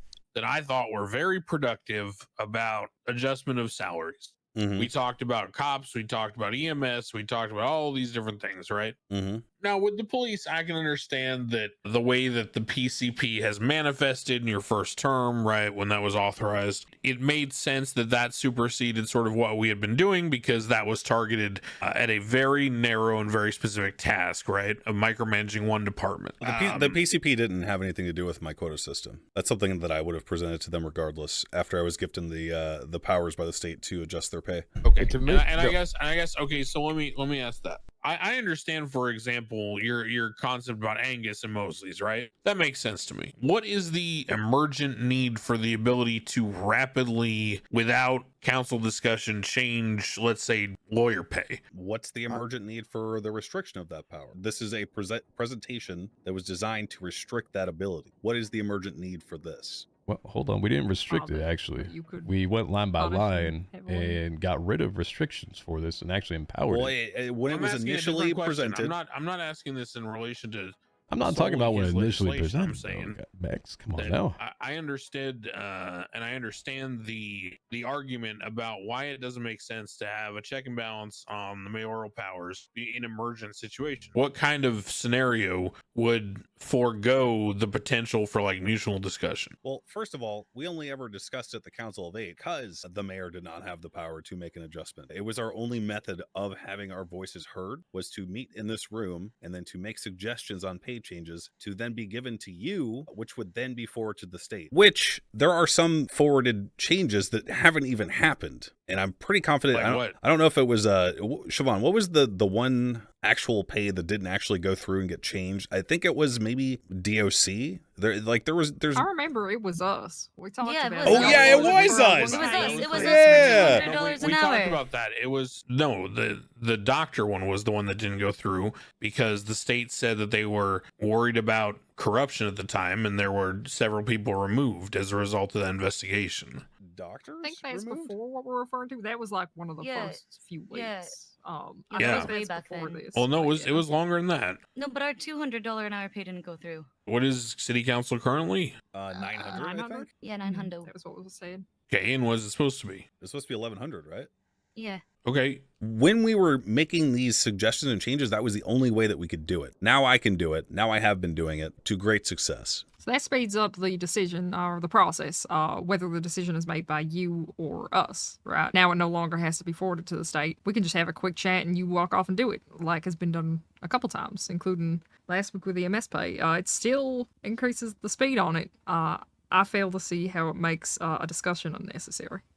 that I thought were very productive about adjustment of salaries. Mm-hmm. We talked about cops, we talked about EMS, we talked about all these different things, right? mm-hmm. Now, with the police, I can understand that the way that the PCP has manifested in your first term, right, when that was authorized, it made sense that that superseded sort of what we had been doing because that was targeted uh, at a very narrow and very specific task, right, of micromanaging one department. The, P- the Um, PCP didn't have anything to do with my quota system. That's something that I would have presented to them regardless. After I was gifted the uh, the powers by the state to adjust their pay. okay to and, make- I- and i go- guess and i guess okay so let me let me ask that I, I understand for example your your concept about angus and mosley's right that makes sense to me what is the emergent need for the ability to rapidly without council discussion change let's say lawyer pay What's the Uh, emergent need for the restriction of that power? This is a present presentation that was designed to restrict that ability. What is the emergent need for this? Well, hold on, we didn't restrict it Father, actually. you could- We went line by Father, line everyone- and got rid of restrictions for this and actually empowered. Well, it. it, it- eh, when I'm it was asking a different initially question. presented, i'm not i'm not asking this in relation to I'm not solely talking about when his it initially presented. legislation, I'm I'm saying. saying, Max, come on that now. I, I understood uh, and I understand the the argument about why it doesn't make sense to have a check and balance on the mayoral powers i- in emergent situations. What kind of scenario would forego the potential for like mutual discussion? well, first of all, we only ever discussed at the Council of Eight because the mayor did not have the power to make an adjustment. It was our only method of having our voices heard was to meet in this room and then to make suggestions on pay changes to then be given to you, which would then be forwarded to the state. Which there are some forwarded changes that haven't even happened, and I'm pretty confident. Like I don't- what? I don't know if it was uh w- Siobhan, what was the the one actual pay that didn't actually go through and get changed? I think it was maybe DOC. There like there was there's I remember it was us. We talked Yeah, it about was Oh, us. yeah, it for a was long us. It was time. us. It was us. Yeah. For No, we, $200 we an talked hour. about that. It was no the the doctor one was the one that didn't go through because the state said that they were worried about corruption at the time, and there were several people removed as a result of that investigation. doctors. I think that's removed? before what we're referring to. That was like one of the Yeah, first few weeks. yeah. Um, Yeah, I Yeah. think way that's back before then. this. Well, no, but it was yeah. it was longer than that. No, but our two hundred dollar an hour pay didn't go through. What is city council currently? Uh, 900, I 900? think. Yeah, Mhm, nine hundo. That was what we were saying. Okay, and was it supposed to be? It's supposed to be 1100, right? Yeah. Okay, When we were making these suggestions and changes, that was the only way that we could do it. Now I can do it. Now I have been doing it to great success. So that speeds up the decision or the process, uh, whether the decision is made by you or us, right? Now it no longer has to be forwarded to the state. We can just have a quick chat and you walk off and do it, like has been done a couple times, including last week with the MS pay. Uh, it still increases the speed on it. Uh, I fail to see how it makes uh, a discussion unnecessary.